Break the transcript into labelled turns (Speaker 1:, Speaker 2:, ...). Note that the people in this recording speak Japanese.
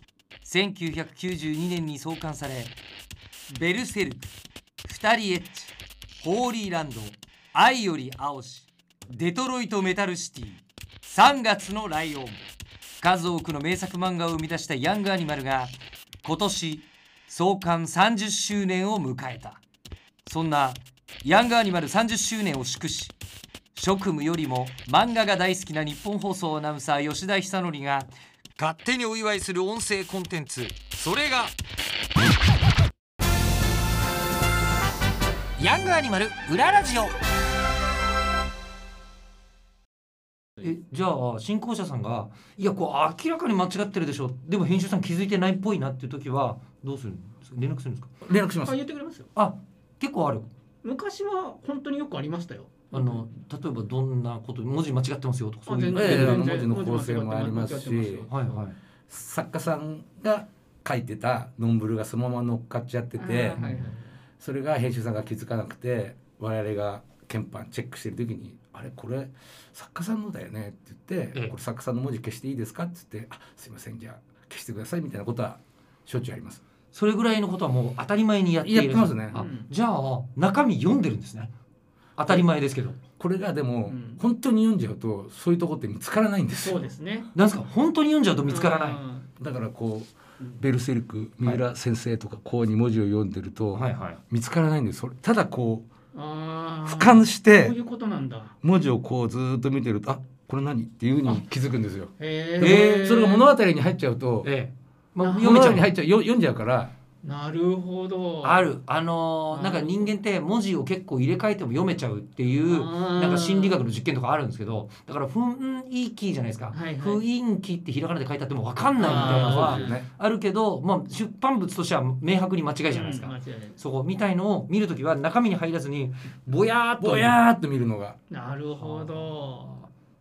Speaker 1: 1992年に創刊されベルセルク二人エッチホーリーランド愛より青しデトロイトメタルシティ3月のライオン数多くの名作漫画を生み出したヤングアニマルが今年創刊30周年を迎えたそんなヤングアニマル30周年を祝し職務よりも漫画が大好きな日本放送アナウンサー吉田久典が勝手にお祝いする音声コンテンツそれがヤングアニマル裏ラジオえじゃあ進行者さんがいやこう明らかに間違ってるでしょでも編集さん気づいてないっぽいなっていう時はどうするんですか連絡するんですか
Speaker 2: 連絡しま
Speaker 3: あ
Speaker 2: す
Speaker 3: 言ってくれますよ
Speaker 1: あ結構ある
Speaker 3: 昔は本当によくありましたよ
Speaker 1: あの例えばどんなこと文字間違ってますよとかそういう
Speaker 3: あ全然
Speaker 2: ええあの文
Speaker 3: 全
Speaker 2: 字
Speaker 3: 然
Speaker 2: の構成もあります
Speaker 3: 間違って
Speaker 2: し
Speaker 3: ま
Speaker 1: はいはい
Speaker 2: 作家さんが書いてたノンブルがそのまま乗っかっちゃって
Speaker 3: あ
Speaker 2: て
Speaker 3: ーはいはい
Speaker 2: それが編集さんが気づかなくて我々が鍵盤チェックしてる時に「あれこれ作家さんのだよね」って言っ
Speaker 1: ええ
Speaker 2: て「これ作家さんの文字消していいですか?」って言って「あすいませんじゃあ消してください」みたいなことはしょっちゅうあります。
Speaker 1: それぐらいのことはもう当たり前にやっていらっしゃる
Speaker 2: やってますね
Speaker 1: あ
Speaker 3: うん
Speaker 1: じゃあ中身読んでるんですね当たり前ですけど
Speaker 2: これがでも、
Speaker 3: うん
Speaker 2: 本当に読んじゃうとそういうとこって見つからないんです
Speaker 3: そ
Speaker 2: よ
Speaker 3: うですね
Speaker 1: なんですか本当に読んじゃうと見つからない
Speaker 3: い
Speaker 2: だからこう「ベルセルク」三浦先生とかこうに文字を読んでると、
Speaker 1: はいはい
Speaker 2: 見つからないんですそれただこ
Speaker 3: あ
Speaker 2: う俯
Speaker 3: ー
Speaker 2: 瞰し
Speaker 3: こう
Speaker 2: て
Speaker 3: いうことなんだ
Speaker 2: 文字をこうずーっと見てると「あこれ何?」っていうふうに気づくんですよ。
Speaker 3: へ
Speaker 2: で
Speaker 3: え
Speaker 2: もそれが物語に入っちゃうと、
Speaker 1: ええまあ、
Speaker 3: あ
Speaker 1: 読
Speaker 2: 読
Speaker 1: め
Speaker 2: め
Speaker 1: ちゃ
Speaker 2: ちゃ
Speaker 1: う
Speaker 2: うに入っちゃうよ読んじゃうから
Speaker 3: なるほど
Speaker 1: あるあのー
Speaker 3: うん
Speaker 1: なんか人間って文字を結構入れ替えても読めちゃうっていう
Speaker 3: あー
Speaker 1: なんか心理学の実験とかあるんですけどだから雰囲気じゃないですか、
Speaker 3: はいはい
Speaker 1: 雰囲気ってひらがなで書いてあっても分かんないみたいなの
Speaker 3: あ
Speaker 1: は
Speaker 3: ー
Speaker 2: そうですね
Speaker 1: あるけど、まあ、出版物としては明白に間違いじゃないですか、
Speaker 3: うん間違いない
Speaker 1: そこみたいのを見るときは中身に入らずにぼやーっと
Speaker 2: ぼやーっと見るのが
Speaker 3: なるほど